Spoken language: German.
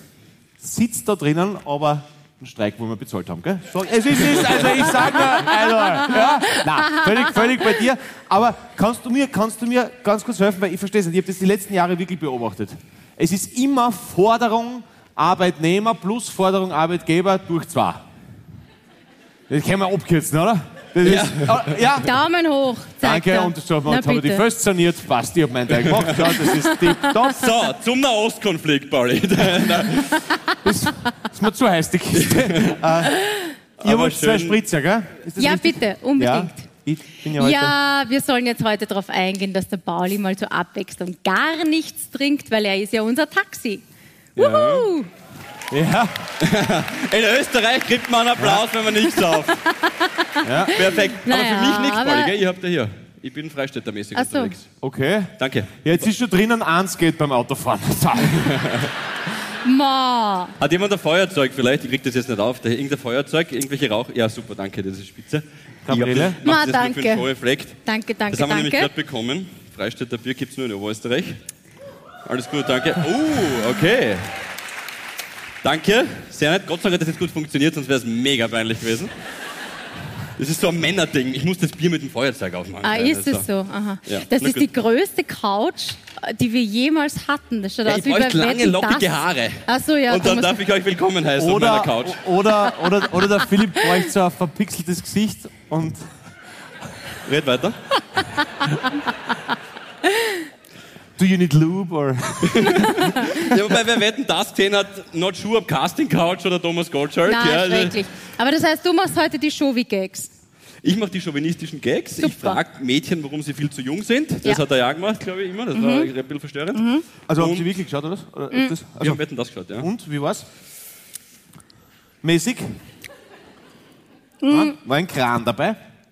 Sitzt da drinnen, aber einen Streik wollen wir bezahlt haben, gell? So, Es ist, es ist also ich sag nur, also, ja, na, völlig, völlig bei dir. Aber kannst du mir, kannst du mir ganz kurz helfen, weil ich verstehe es nicht. Ich habe das die letzten Jahre wirklich beobachtet. Es ist immer Forderung Arbeitnehmer plus Forderung Arbeitgeber durch zwei. Das können wir abkürzen, oder? Das ja. Ist, oh, ja, Daumen hoch. zeigt Danke, er. und jetzt haben wir- Na jetzt haben wir die bitte. Föst saniert. Passt, ich habe meinen Teil gemacht. Ja, das ist tipptopp. So, zum Nahostkonflikt, Pauli. Das ist mir zu heiß, die Kiste. Äh, ihr Ah. Aber wollt zwei schön. Spritzer, gell? Ist das Ja, richtig? bitte, unbedingt. Ja, ich bin ja Ja, heute. wir sollen jetzt heute darauf eingehen, dass der Pauli mal zur Abwechslung gar nichts trinkt, weil er ist ja unser Taxi. Wuhu! Ja. In Österreich kriegt man einen Applaus, wenn man nichts sauft. Perfekt. Naja, aber für mich nichts, aber- Pauli, gell? Ihr habt ja hier. Ich bin Freistädtermäßig Ach so. unterwegs. Okay. Danke. Ja, jetzt ist schon drinnen eins geht beim Autofahren. So. Ma, Hat jemand ein Feuerzeug vielleicht? Ich krieg das jetzt nicht auf. Da- Irgendein Feuerzeug, irgendwelche Rauch. Ja, super, danke, das ist spitze. Ich hab Gabriele? das- Ma, mach das nur Für danke. den Show-Effekt. danke, danke, Das haben wir nämlich danke. gerade bekommen. Freistädter Bier gibt's nur in Oberösterreich. Alles gut, danke. Oh, okay. Danke, sehr nett. Gott sei Dank hat das jetzt gut funktioniert, sonst wäre es mega peinlich gewesen. Das ist so ein Männerding. Ich muss das Bier mit dem Feuerzeug aufmachen. Ah, Ja, ist das es so? Aha. Ja, Das na ist gut. die größte Couch, die wir jemals hatten. Das schaut Ja, aus ich wie bei bräuchte lange, Wetten, lockige dass. Haare. Ach so, ja. Und dann muss- darf ich euch willkommen heißen auf meiner Oder, Couch. oder, oder, oder der Philipp bräuchte so ein verpixeltes Gesicht und Red weiter. do you need lube? Or? Ja, wobei, wer wetten das gesehen hat, Not Sure, ob Casting Couch oder Thomas Gottschalk. Na, ja, also- schrecklich. Aber das heißt, du machst heute die Shovi-Gags. ich mache die chauvinistischen Gags. Ich Super. frage Mädchen, warum sie viel zu jung sind. Das Ja. Mhm. hat er ja gemacht, glaube ich, immer. Das war ein bisschen verstörend. Also, Und- habt ihr wirklich geschaut, oder? was? oder ist das? Wir Also, haben wetten das geschaut, ja. Und, wie war's? Mäßig? Mhm. War- War ein Kran dabei?